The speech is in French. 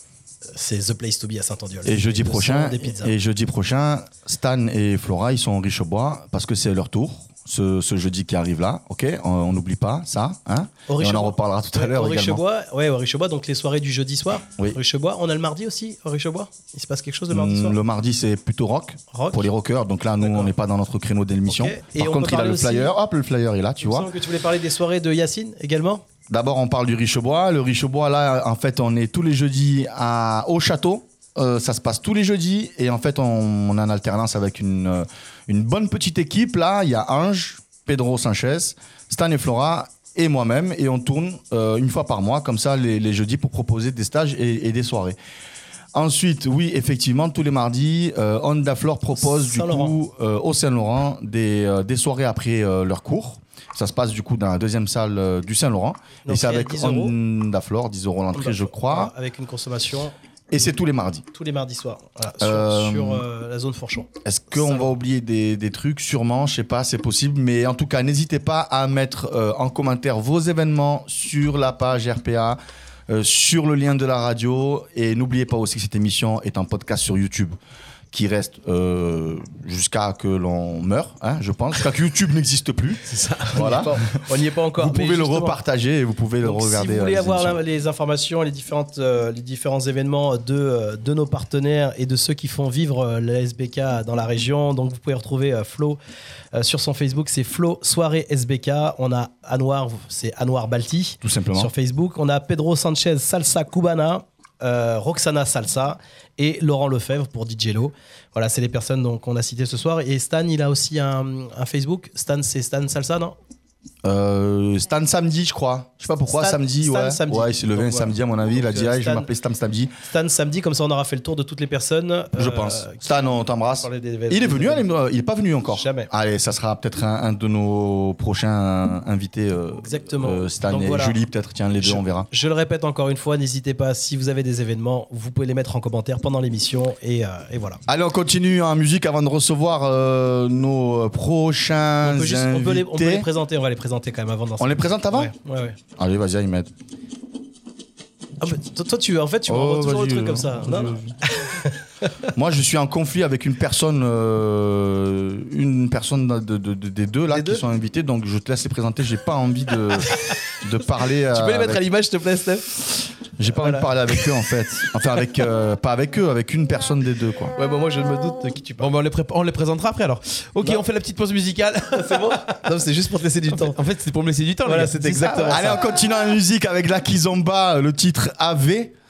c'est the place to be à Saint-Andiol. Et jeudi Des prochain, salons, des pizzas. et jeudi prochain, Stan et Flora, ils sont en Richebois parce que c'est leur tour. Ce, ce jeudi qui arrive là, ok, on on n'oublie pas ça, hein Au Et on Richebois. en reparlera tout à Ouais, l'heure Au également. Richebois, ouais, au Richebois, donc les soirées du jeudi soir. Oui. Au Richebois, on a le mardi aussi au Richebois. Il se passe quelque chose le mardi Mm, soir. Le mardi, c'est plutôt rock, Rock. pour les rockers. Donc là, nous, on n'est pas dans notre créneau d'émission. Ok. Et Par on contre, peut il a parler le aussi- flyer. Hop, le flyer est là, tu Il me vois. semble que tu voulais parler des soirées de Yacine également. D'abord, on parle du Richebois. Le Richebois, là, en fait, on est tous les jeudis à, au château. Euh, ça se passe tous les jeudis. Et en fait, on, on est en alternance avec une, euh, une bonne petite équipe. Là, il y a Ange, Pedro Sanchez, Stan et Flora et moi-même. Et on tourne euh, une fois par mois, comme ça, les, les jeudis, pour proposer des stages et, et des soirées. Ensuite, oui, effectivement, tous les mardis, euh, Honda Flore propose du Saint-Laurent. coup euh, au Saint-Laurent des, euh, des soirées après euh, leur cours. Ça se passe du coup dans la deuxième salle euh, du Saint-Laurent. Et L'entrée c'est à avec 10 euros. Ah. Honda Flore, 10 euros l'entrée, je crois. Avec une consommation Et c'est tous les mardis. tous les mardis soirs voilà, sur, Euh, sur, euh, la zone Fourchon. Est-ce qu'on va oublier des, des trucs Sûrement, je sais pas, c'est possible. Mais en tout cas, n'hésitez pas à mettre euh, en commentaire vos événements sur la page RPA, euh, sur le lien de la radio. Et n'oubliez pas aussi que cette émission est en podcast sur YouTube qui reste euh, jusqu'à que l'on meure, hein, je pense, jusqu'à que YouTube n'existe plus. C'est ça. Voilà. On n'y est pas encore. Vous mais pouvez le justement. repartager et vous pouvez le Donc, regarder. Si vous euh, voulez les avoir émissions. la- les informations, les, différentes, euh, les différents événements de, euh, de nos partenaires et de ceux qui font vivre euh, la SBK dans la région, donc vous pouvez retrouver euh, Flo euh, sur son Facebook, c'est Flo Soirée SBK. On a Anouar, c'est Anouar Balti. Tout simplement. Sur Facebook, on a Pedro Sanchez Salsa Cubana. euh, Roxana Salsa et Laurent Lefebvre pour Lo. Voilà, c'est les personnes donc, qu'on a citées ce soir. Et Stan, il a aussi un, un Facebook. Stan, c'est Stan Salsa, non Euh, Stan samedi, je crois. Je sais pas pourquoi, Stan- samedi, Stan ouais. samedi. Ouais, il s'est levé Donc, un voilà. samedi, à mon avis. Il a Donc, dit, euh, ah, je vais Stan- m'appeler Stan samedi. Stan samedi, comme ça on aura fait le tour de toutes les personnes. Je euh, pense. Stan, on t'embrasse. parler des- Il est des- venu, des- allez, euh, il est pas venu encore. Jamais. Allez, ça sera peut-être un, un de nos prochains invités. euh, Exactement. euh, Stan Donc, et voilà. Julie, peut-être. Tiens, les deux, Je- on verra. Je le répète encore une fois, n'hésitez pas, si vous avez des événements, vous pouvez les mettre en commentaire pendant l'émission et, euh, et voilà. Allez, on continue en musique avant de recevoir euh, nos prochains On peut, juste- on peut les, on peut les invités. présenter, on va les présenter quand même avant. d'en On les sortir. présente avant Ouais, ouais, ouais. Allez, vas-y, Ahmed. Ah, mais toi, toi, tu, en fait, tu Oh, m'envoies toujours vas-y, le truc euh, comme ça. vas-y, Non, non. Moi, je suis en conflit avec une personne, euh, une personne de- de- de- des deux là qui sont invités, donc je te laisse les présenter. J'ai pas envie de, de parler. Tu euh, peux Ah, les mettre avec- à l'image, s'il te plaît, Steph J'ai pas envie de parler avec eux en fait. Enfin, avec euh, pas avec eux, avec une personne des deux quoi. Ouais, bah moi, je me doute de qui tu parles. Bon, bah, on, les pré- on les présentera après alors. Ok, Non. on fait la petite pause musicale. C'est bon Non, c'est juste pour te laisser du temps. en fait, c'était pour me laisser du temps. Voilà, les gars. c'est exactement ça. Allez, on continue en musique avec la Kizomba, le titre AV.